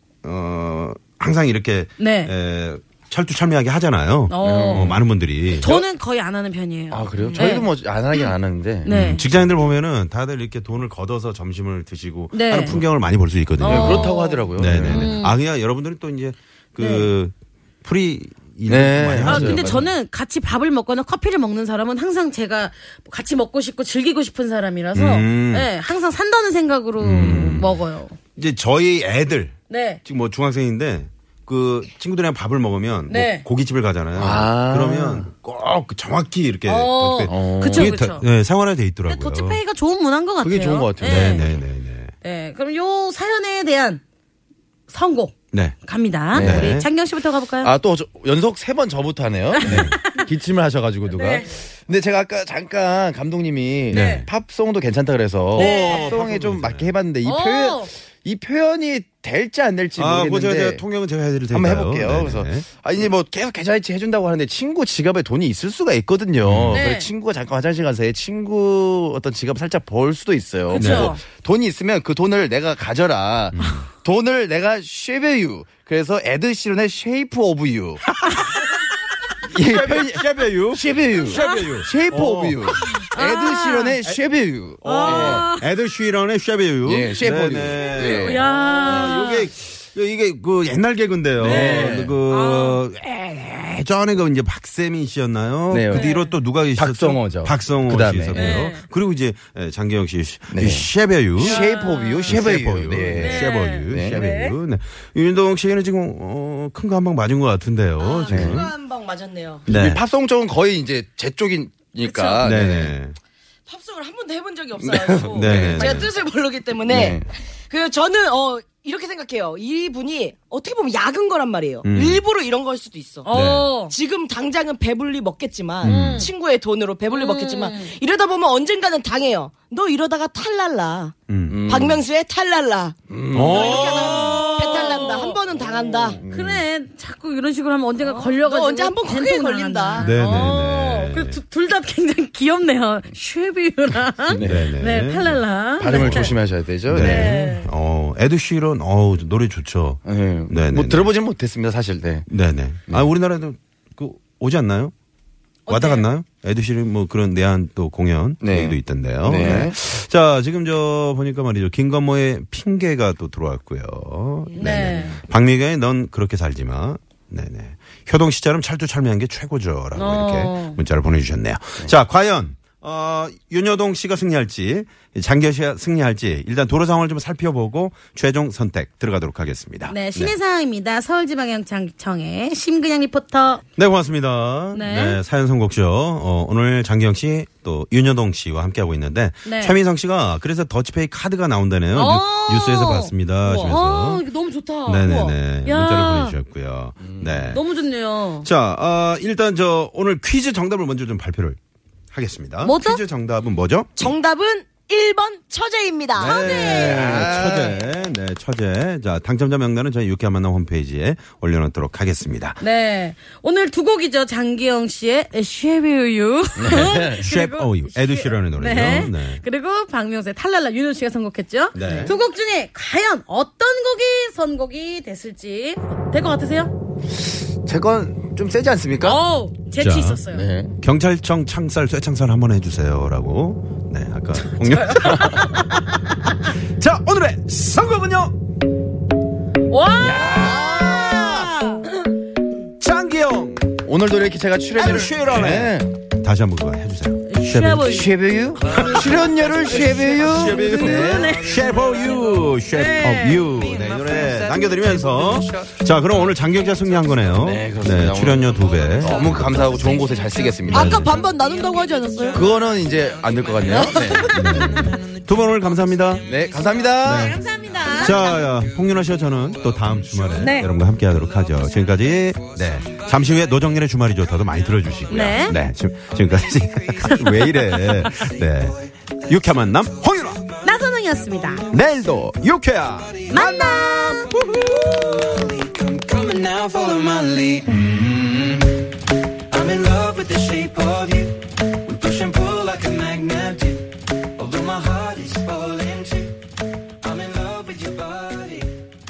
어, 항상 이렇게 네. 에, 철두철미하게 하잖아요. 어. 네. 어, 많은 분들이 저는 거의 안 하는 편이에요. 아 그래요? 저희도 네. 뭐 음, 안 하긴 안 하는데 네. 직장인들 보면은 다들 이렇게 돈을 걷어서 점심을 드시고 네. 어. 하는 풍경을 많이 볼 수 있거든요. 네, 그렇다고 하더라고요. 네네네. 음. 아 그냥 여러분들은 또 이제 그 프리 일도 뭐 네. 많이 아, 하죠. 근데 맞아요. 저는 같이 밥을 먹거나 커피를 먹는 사람은 항상 제가 같이 먹고 싶고 즐기고 싶은 사람이라서 음. 네, 항상 산다는 생각으로 음. 먹어요. 이제 저희 애들 네. 지금 뭐 중학생인데 그 친구들이랑 밥을 먹으면 뭐 네. 고깃집을 가잖아요. 아. 그러면 꼭그 정확히 이렇게 어. 그렇게 어. 그쵸, 그게 그쵸. 다- 네, 생활화돼 있더라고요. 더치페이가 좋은 문화인 것 같아요. 그게 좋은 것 같아요. 네. 네, 네, 네, 네. 네, 그럼 요 사연에 대한 선곡 네. 갑니다. 네. 우리 장경 씨부터 가볼까요? 아 또 연속 세 번 저부터 하네요. 네. 기침을 하셔가지고 누가. 네. 근데 제가 아까 잠깐 감독님이 네. 팝송도 괜찮다 그래서 네. 팝송에 팝송도 좀 맞게 해봤는데 이 오. 표현 이 표현이 될지 안 될지 아, 그거 제가, 모르겠는데 제가 통역은 제가 해드릴 테니까. 한번 해볼게요. 그래서 네, 아 이제 뭐 계속 계좌이체 해준다고 하는데 친구 지갑에 돈이 있을 수가 있거든요. 네. 그래서 친구가 잠깐 화장실 가서 애 친구 어떤 지갑 살짝 볼 수도 있어요. 그쵸. 그래서 돈이 있으면 그 돈을 내가 가져라. 돈을 내가 쉐베유. 그래서 에드 시런의 쉐이프 오브 유. 쉐베유 쉐베유 쉐베유 쉐이프 오브 유. 아. 에드 시런의 쉐베유. 애들 쉬런의 쉐베유. 예, 쉐베유. 네. 예. 어. 야. 이게 네, 이게 그 옛날 개그인데요. 네. 그 예전에 그 이제 박세민 씨였나요? 아. 네. 그 네. 뒤로 또 누가 계셨죠? 박성호죠. 박성호 씨 그다음에. 있었고요. 네. 그리고 이제 예, 장기영 씨 네. 쉐베유. 쉐이프 오브 유. 쉐베유. 네. 쉐베유. 네. 쉐베유. 네. 윤동 씨는 지금 어, 큰 거 한 방 맞은 것 같은데요. 어, 지금. 아, 한방 맞았네요. 네. 이 팝송 쪽은 거의 이제 제 쪽이니까. 네. 네. 네. 팝송을 한 번도 해본 적이 없어가지고 네, 네, 제가 네. 뜻을 모르기 때문에 네. 그 저는 어 이렇게 생각해요. 이분이 어떻게 보면 약은 거란 말이에요. 음. 일부러 이런 걸 수도 있어. 어. 지금 당장은 배불리 먹겠지만 친구의 돈으로 배불리 먹겠지만 이러다 보면 언젠가는 당해요. 너 이러다가 탈랄라. 네. 음. 음. 박명수의 탈랄라. 너 이렇게 하다 배탈 난다. 한 번은 당한다. 그래 음. 자꾸 이런 식으로 하면 언젠가 걸려가지고 너 언제 한번 크게 된통 걸린다. 당한다. 네, 네, 어, 네. 둘 다 굉장히 귀엽네요. 쉐비유랑 네, 네. 네, 팔랄라. 발음을 조심하셔야 되죠. 네. 네. 어, 에드 쉬런 어, 노래 좋죠. 네. 네, 뭐 네, 들어보진 못했습니다, 사실. 네. 네네. 아 우리나라도 그 오지 않나요? 와닿았나요? 에드시는 뭐 그런 내한 또 공연 네. 얘기도 있던데요. 네. 네. 자 지금 저 보니까 말이죠 김건모의 핑계가 또 들어왔고요. 네네. 박미경의 넌 그렇게 살지마. 네네. 효동 씨처럼 철두철미한 게 최고죠라고 이렇게 문자를 보내주셨네요. 자 과연 어, 윤여동 씨가 승리할지 장기현 씨가 승리할지 일단 도로 상황을 좀 살펴보고 최종 선택 들어가도록 하겠습니다. 네, 신의 사항입니다. 서울지방향청의 심근양 리포터. 네, 고맙습니다. 네. 네. 사연 선곡쇼. 어, 오늘 장기영 씨, 또 윤여동 씨와 함께하고 있는데, 네. 최민성 씨가 그래서 더치페이 카드가 나온다네요. 어. 뉴, 스에서 봤습니다. 하시면서. 어, 이거 너무 좋다. 네네네. 우와. 문자를 야. 보내주셨고요. 네. 너무 좋네요. 자, 아, 일단 저 오늘 퀴즈 정답을 먼저 좀 발표를 하겠습니다. 뭐죠? 퀴즈 정답은 뭐죠? 정답은 1번 처제입니다. 네, 처제. 네, 처제. 자, 당첨자 명단은 저희 유쾌한 만남 홈페이지에 올려놓도록 하겠습니다. 네. 오늘 두 곡이죠. 장기영 씨의 쉐비유. 네. 쉐프 오유. 에드시런의 노래죠. 네. 네. 그리고 박명수의 탈랄라 윤호 씨가 선곡했죠. 네. 두 곡 중에 과연 어떤 곡이 선곡이 됐을지 될 것 같으세요? 제건 좀 세지 않습니까? 어우, 재치 자, 있었어요. 네. 경찰청 창살 쇠창살 한번 해주세요라고 네 아까 홍영 자 오늘의 선곡은요 와! 장기영 오늘도 이렇게 제가 출연료를 쉐이라네. 다시 한번 그거 해주세요 쉐비유. 쉐베유 출연료를 네. 쉐베유 네. 네. 쉐보 유 쉐보 유네 노래 남겨드리면서 자 그럼 오늘 장경자 승리한 거네요 네, 그렇습니다. 출연료 두배 너무 감사하고 좋은 곳에 잘 쓰겠습니다. 네. 아까 반반 나눈다고 하지 않았어요? 그거는 이제 안 될 것 같네요. 네. 두 번 오늘 감사합니다 네, 감사합니다. 감사합니다. 자, 홍윤아 씨와 저는 또 다음 주말에 네. 여러분과 함께 하도록 하죠. 지금까지, 네. 잠시 후에 노정렬의 주말이 좋다도 많이 들어주시고요. 네. 지금, 지금까지. 왜 이래. 네. 유쾌한 만남, 홍윤아! 나선홍이었습니다. 내일도 유쾌한! 만나! I'm coming now, follow my lead. Mm-hmm. I'm in love with the shape of you. We push and pull like a magnet do. Although my heart is falling.